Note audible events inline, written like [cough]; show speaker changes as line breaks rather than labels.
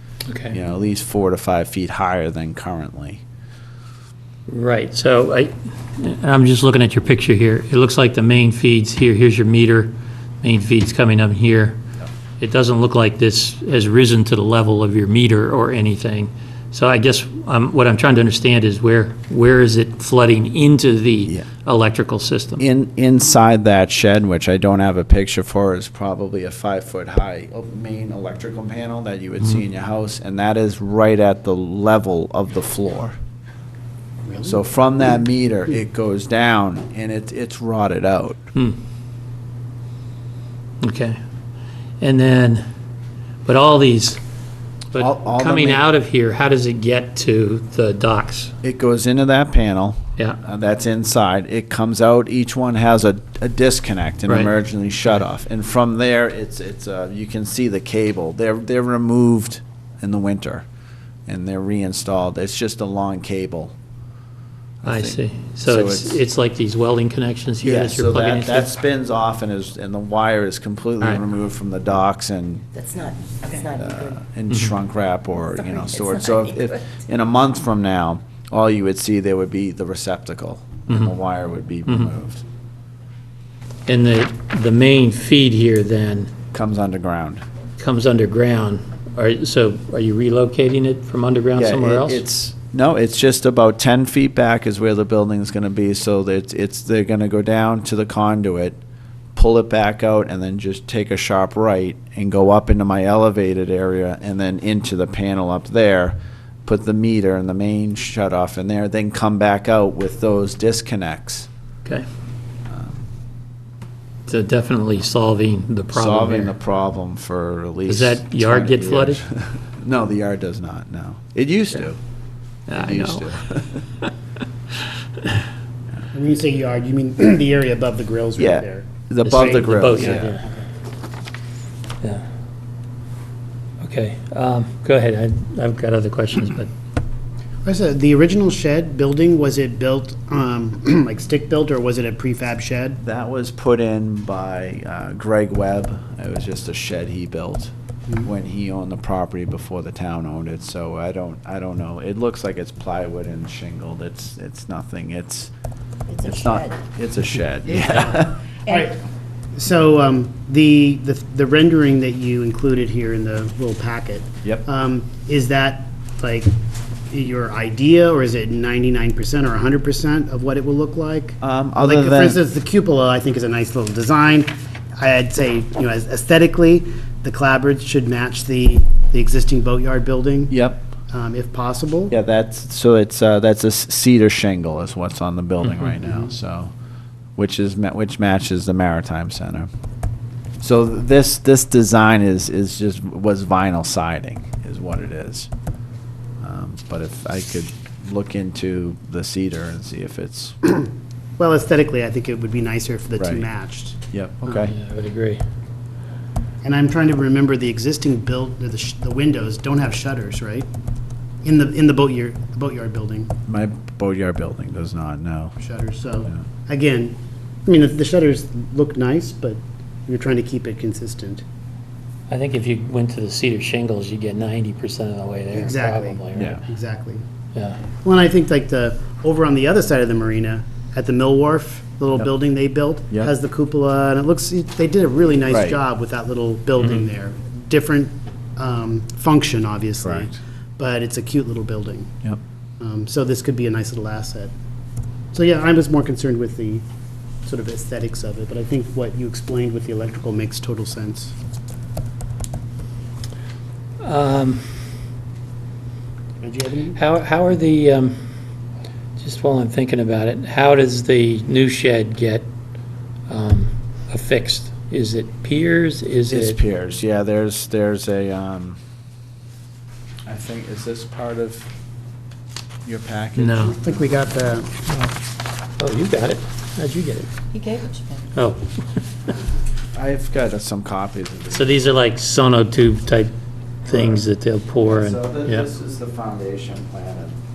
Okay.
you know, at least four to five feet higher than currently.
Right, so I, I'm just looking at your picture here. It looks like the main feed's here, here's your meter, main feed's coming up here. It doesn't look like this has risen to the level of your meter or anything. So I guess um, what I'm trying to understand is where, where is it flooding into the
Yeah.
electrical system?
In inside that shed, which I don't have a picture for, is probably a five foot high o- main electrical panel that you would see in your house, and that is right at the level of the floor. So from that meter, it goes down and it, it's rotted out.
Okay. And then, but all these,
All- all
but
the
coming
main-
out of here, how does it get to the docks?
It goes into that panel,
Yeah,
uh, that's inside. It comes out. Each one has a, a disconnect, an
Right.
emergency shut off, and from there, it's it's uh, you can see the cable. They're they're removed in the winter, and they're reinstalled. It's just a long cable.
I see.
think.
So
So
it's,
it's-
it's like these welding connections here that
so
you're plugging
that,
into?
that spins off and is and the wire is completely
Alright.
removed from the docks and
That's not, that's not
uh,
good.
and
Mm-hmm.
shrunk wrap or you
Sorry,
know
it's
stored.
not
So if,
good.
if in a month from now, all you would see there would be the receptacle, and
Mm-hmm.
the wire would be removed.
And the, the main feed here then
Comes underground.
comes underground. Are, so are you relocating it from underground
Yeah,
somewhere
it-
else?
It's, no, it's just about ten feet back is where the building's gonna be, so that it's- it's, they're gonna go down to the conduit, pull it back out, and then just take a sharp right and go up into my elevated area and then into the panel up there, put the meter and the main shut off in there, then come back out with those disconnects, Um,
Okay. So definitely solving the problem
solving the
here.
problem for at least.
that yard
20
get flooded?
years. [laughs] No, the yard does not, no. It used to.
I
It used
[laughs] know.
to.
When you say yard, you mean the area above the grills
Yeah.
right there?
The Above
same-
the
boat
grills,
side,
yeah.
Yeah. Okay, um, go ahead. I- I've got other questions, but,
I said, the original shed building, was it built, um, [clears throat] like stick-built, or was it a prefab shed?
That was put in by uh, Greg Webb. It was just a shed he built when he owned the property before the town owned it, so I don't, I don't know. It looks like it's plywood and shingled. It's, it's nothing. It's,
It's a
it's not,
shed.
it's a shed, yeah.
And
So, um, the, the the rendering that you included here in the little packet.
Yep.
Um, is that, like, your idea, or is it ninety-nine percent or hundred percent of what it will look like?
Um,
Like,
other
For
than-
instance, the cupola, I think, is a nice little design. I'd say, you know, aesthetically, the clapboards should match the, the existing boatyard building.
Yep.
um, if possible.
Yeah, that's, so it's, uh, that's a s- cedar shingle is what's on the building right now, so, which is, ma- which matches the Maritime Center. So th- this, this design is, is just, was vinyl siding, is what it is. Um, But if I could look into the cedar and see if it's,
Well, aesthetically, I think it would be nicer if the two
Right.
matched.
yep,
Oh, yeah,
okay.
I would agree.
And I'm trying to remember the existing build, the, sh- the windows don't have shutters, right? In the, in the boatyard, the boatyard building,
My Boatyard building does not, no.
shutters, so, again, I mean, the- the shutters look nice, but you're trying to keep it consistent.
I think if you went to the cedar shingles, you'd get ninety percent of the way there,
Exactly.
probably, right?
Yeah.
Exactly.
Yeah.
Well, and I think like the, over on the other side of the marina, at the Mill Wharf, the little
Yep.
building they built,
Yep.
has the cupola, and it looks, they did a really
Right. Mm-hmm.
nice job with that little building there. Different um, function, obviously.
Correct.
But it's a cute little building.
Yep.
Um, So this could be a nice little asset. So yeah, I was more concerned with the sort of aesthetics of it, but I think what you explained with the electrical makes total sense.
Um,
Did you have any?
How, how are the, um, just while I'm thinking about it, how does the new shed get um, affixed? Is it piers? Is
It's
it?
piers, yeah, there's, there's a, um, I think, is this part of your package?
No.
I think we got the,
Oh, you got it. How'd you get it?
he gave it to me.
Oh,
I've got uh, some copies of this.
so these are like sonotube type things that they'll pour and,
So thi-
yeah.
this is the foundation plan,